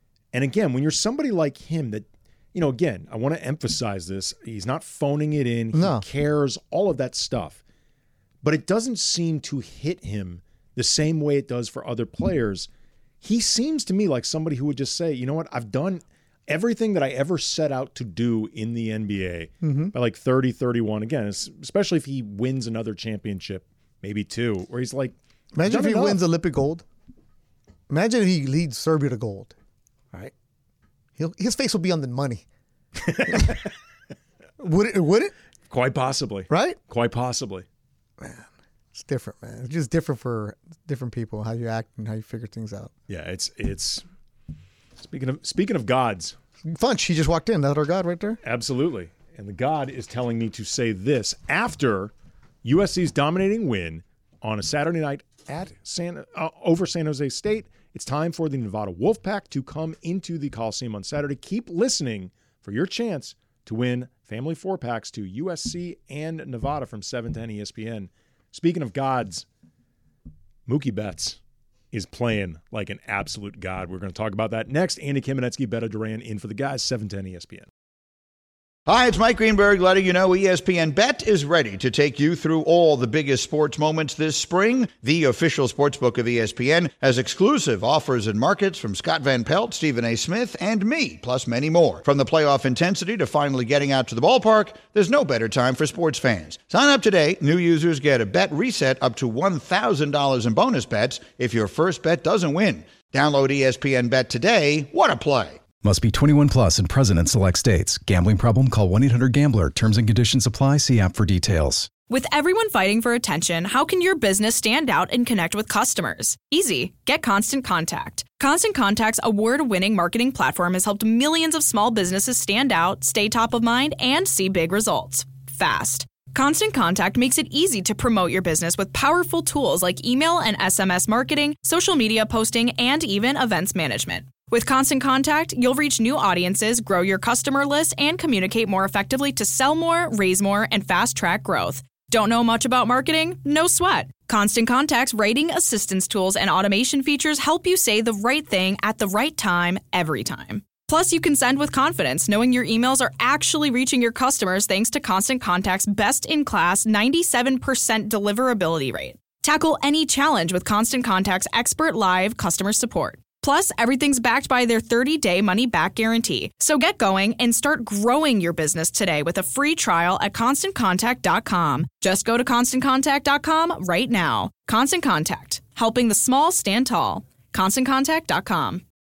And again, when you're somebody like him that, you know, again, I want to emphasize this. He's not phoning it in. He No. cares, all of that stuff. But it doesn't seem to hit him the same way it does for other players. He seems to me like somebody who would just say, you know what, I've done everything that I ever set out to do in the NBA Mm-hmm. by like 30, 31. Again, es- especially if he wins another championship, maybe two, where he's like, Imagine if done he enough. wins Olympic gold. Imagine if he leads Serbia to gold. All right. He'll, his face will be on the money. would it? Would it? Quite possibly. Right? Quite possibly. It's different, man. It's just different for different people, how you act and how you figure things out. Yeah, it's it's speaking of speaking of gods, Funch, he just walked in. That's our god right there. absolutely. And the god is telling me to say this after USC's dominating win on a Saturday night at San uh, over San Jose State. It's time for the Nevada Wolfpack to come into the Coliseum on Saturday. Keep listening for your chance to win family four packs to USC and Nevada from 7 to E 10 ESPN. Speaking of gods, Mookie Betts is playing like an absolute god. We're going to talk about that next. Andy Kamenetsky, Beta Duran, in for the guys, 710 ESPN. Hi, it's Mike Greenberg letting you know E ESPN Bet is ready to take you through all the biggest sports moments this spring. The official sportsbook of E ESPN has exclusive offers and markets from Scott Van Pelt, Stephen A. Smith, and me, plus many more. From the playoff intensity to finally getting out to the ballpark, there's no better time for sports fans. Sign up today. New users get a bet reset up to $1,000 in bonus bets if your first bet doesn't win. Download E ESPN Bet today. What a play! Must be 21 plus and present in select states. Gambling problem? Call 1 800 GAMBLER. Terms and conditions apply. See app for details. With everyone fighting for attention, how can your business stand out and connect with customers? Easy. Get Constant Contact. Constant Contact's award winning marketing platform has helped millions of small businesses stand out, stay top of mind, and see big results fast. Constant Contact makes it easy to promote your business with powerful tools like email and SMS marketing, social media posting, and even events management. With Constant Contact, you'll reach new audiences, grow your customer list, and communicate more effectively to sell more, raise more, and fast track growth. Don't know much about marketing? No sweat. Constant Contact's rating assistance tools and automation features help you say the right thing at the right time every time. Plus, you can send with confidence, knowing your emails are actually reaching your customers thanks to Constant Contact's best in class 97% deliverability rate. Tackle any challenge with Constant Contact's expert live customer support. Plus, everything's backed by their 30 day money back guarantee. So get going and start growing your business today with a free trial at constantcontact.com. Just go to constantcontact.com right now. Constant Contact, helping the small stand tall. ConstantContact.com.